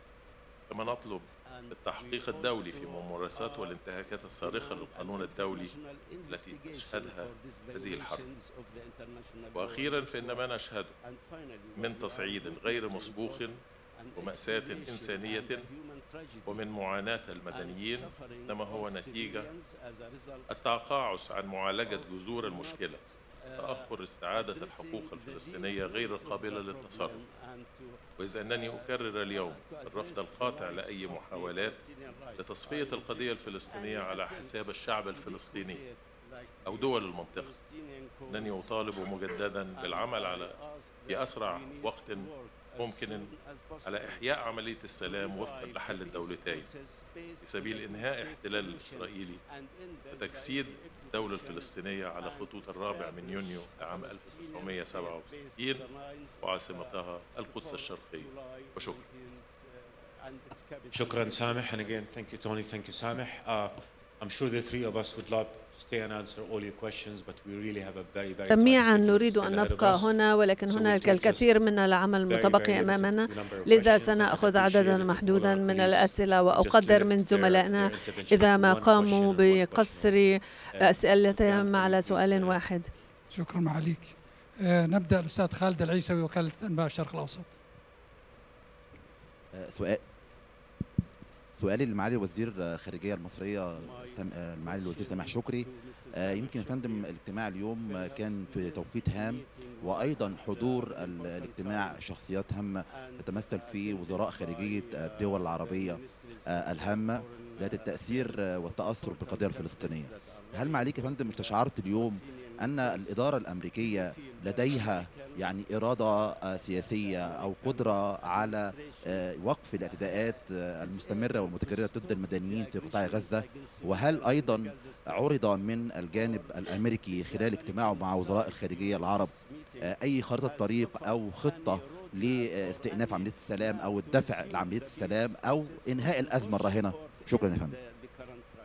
كما نطلب التحقيق الدولي في ممارسات والانتهاكات الصارخة للقانون الدولي التي تشهدها هذه الحرب. وأخيرا فإن ما نشهده من تصعيد غير مسبوق ومأساة إنسانية ومن معاناة المدنيين إنما هو نتيجة التقاعس عن معالجة جذور المشكلة تأخر استعادة الحقوق الفلسطينية غير القابلة للتصرف. وإذ أنني أكرر اليوم الرفض القاطع لأي محاولات لتصفية القضية الفلسطينية على حساب الشعب الفلسطيني أو دول المنطقة. أنني أطالب مجددا بالعمل على في أسرع وقت ممكن على إحياء عملية السلام وفقا لحل الدولتين. في سبيل إنهاء الاحتلال الإسرائيلي وتجسيد الدولة الفلسطينية على خطوط الرابع من يونيو عام 1967 وعاصمتها القدس الشرقية وشكرا. شكرا سامح. And again thank you Tony. Thank you Sameh. Uh, I'm sure the three of us would love to stay and answer all your questions, but we really have a very, very جميعا نريد أن نبقى هنا ولكن هناك الكثير من العمل المتبقي أمامنا. لذا سنأخذ عددا محدودا من الأسئلة وأقدر من زملائنا إذا ما قاموا بقصر آه، أسئلتهم على سؤال uh, واحد. شكرا عليك. آه، نبدأ الأستاذ خالد العيسوي وكالة أنباء الشرق الأوسط. آه، سؤالي لمعالي وزير الخارجيه المصرية سم... آه، معالي الوزير سامح شكري آه، يمكن يا فندم الاجتماع اليوم آه، كان في توقيت هام وأيضا حضور ال- الاجتماع شخصيات هامه تتمثل في وزراء خارجية الدول العربية آه، الهامه ذات التأثير آه، والتأثر بالقضية الفلسطينية. هل معاليك يا فندم استشعرت اليوم أن الإدارة الأمريكية لديها يعني إرادة آه، سياسية أو قدرة على آه، وقف الاعتداءات آه، المستمرة والمتكررة ضد المدنيين في قطاع غزة. وهل أيضا عرض من الجانب الأمريكي خلال اجتماعه مع وزراء الخارجية العرب أي خريطة طريق أو خطة لاستئناف عملية السلام أو الدفع لعملية السلام أو إنهاء الأزمة الراهنة؟ شكرا يا فندم.